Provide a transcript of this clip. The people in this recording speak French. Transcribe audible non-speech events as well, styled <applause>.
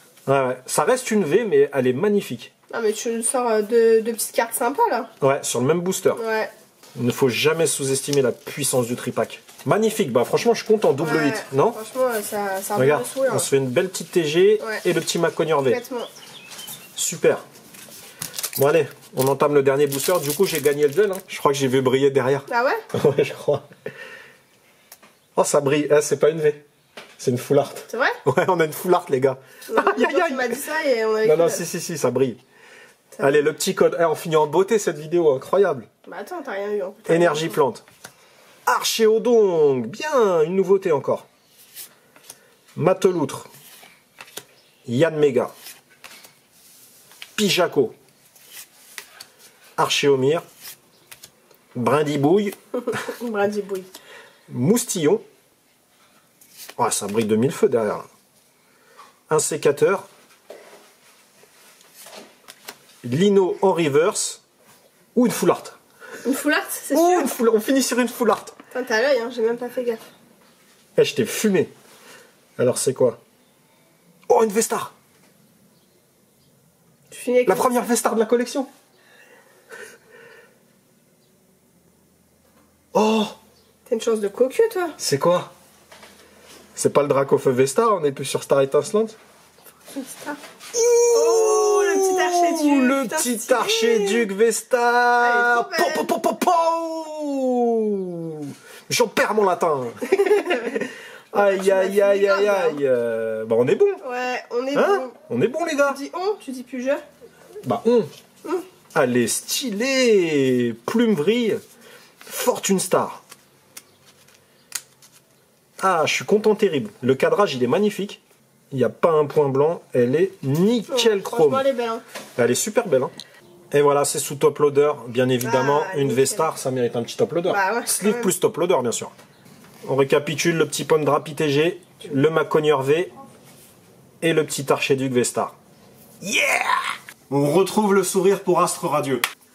Ouais, ouais. Ça reste une V, mais elle est magnifique. Ah, mais tu nous sors euh, deux, deux petites cartes sympas là. Ouais, sur le même booster. Ouais. Il ne faut jamais sous-estimer la puissance du tripack. Magnifique, bah franchement je suis content, double Ouais. 8, non Franchement, ça, ça Regarde, sourire. on se fait une belle petite TG Ouais. et le petit Macogneur V. Super. Bon allez, on entame le dernier booster. Du coup j'ai gagné le duel. hein. Je crois que j'ai vu briller derrière. Ah ouais <laughs> ouais, je crois. Oh ça brille. Ah, c'est pas une V. C'est une full art. C'est vrai Ouais, on a une full art les gars. Non, Aïe, aïe, aïe. m'as dit ça et on avait Non, non, si, si, si, ça brille. Allez, le petit code. Eh, on finit en beauté cette vidéo, incroyable. Bah attends, t'as rien eu. hein. Énergie plante. Archéodongue, bien, une nouveauté encore. Mateloutre. Yann Mega. Pijaco. Archéomir. Brindibouille. <laughs> Brindibouille. Moustillon. Ah, ça brille de mille feux derrière. Un sécateur. Lino en reverse. Ou une full art. Une full art, c'est Ou sûr une On finit sur une full t'as l'œil, hein, j'ai même pas fait gaffe. Eh, je t'ai fumé. Alors, c'est quoi? Oh, une Vestar! Tu finis avec La première Vestar. De la collection. Oh! T'as une chance de cocu, toi. C'est quoi? C'est pas le Dracofeu Vestar, on est plus sur Star étincelante star. Oh, le petit archiduc Le putain, petit Vestar J'en perds mon latin <laughs> Aïe, aïe, aïe, aïe, aïe euh, Bah, on est bon Ouais, on est Hein bon. On est bon, les gars Tu dis on, tu dis plus je. Bah on. Elle est stylée. Plume vrille. Fortune Star. Ah, je suis content terrible. Le cadrage, il est magnifique. Il n'y a pas un point blanc. Elle est nickel Ouais, chrome. Franchement, elle est belle. Hein. Elle est super belle. hein. Et voilà, c'est sous top loader. Bien évidemment, Ah, une. V-Star, ça mérite un petit top loader. Bah ouais, Sleeve plus top loader, bien sûr. On récapitule le petit pomme drapi TG, le Macogneur V, et le petit archiduc Vestar. Yeah On retrouve le sourire pour Astre Radio.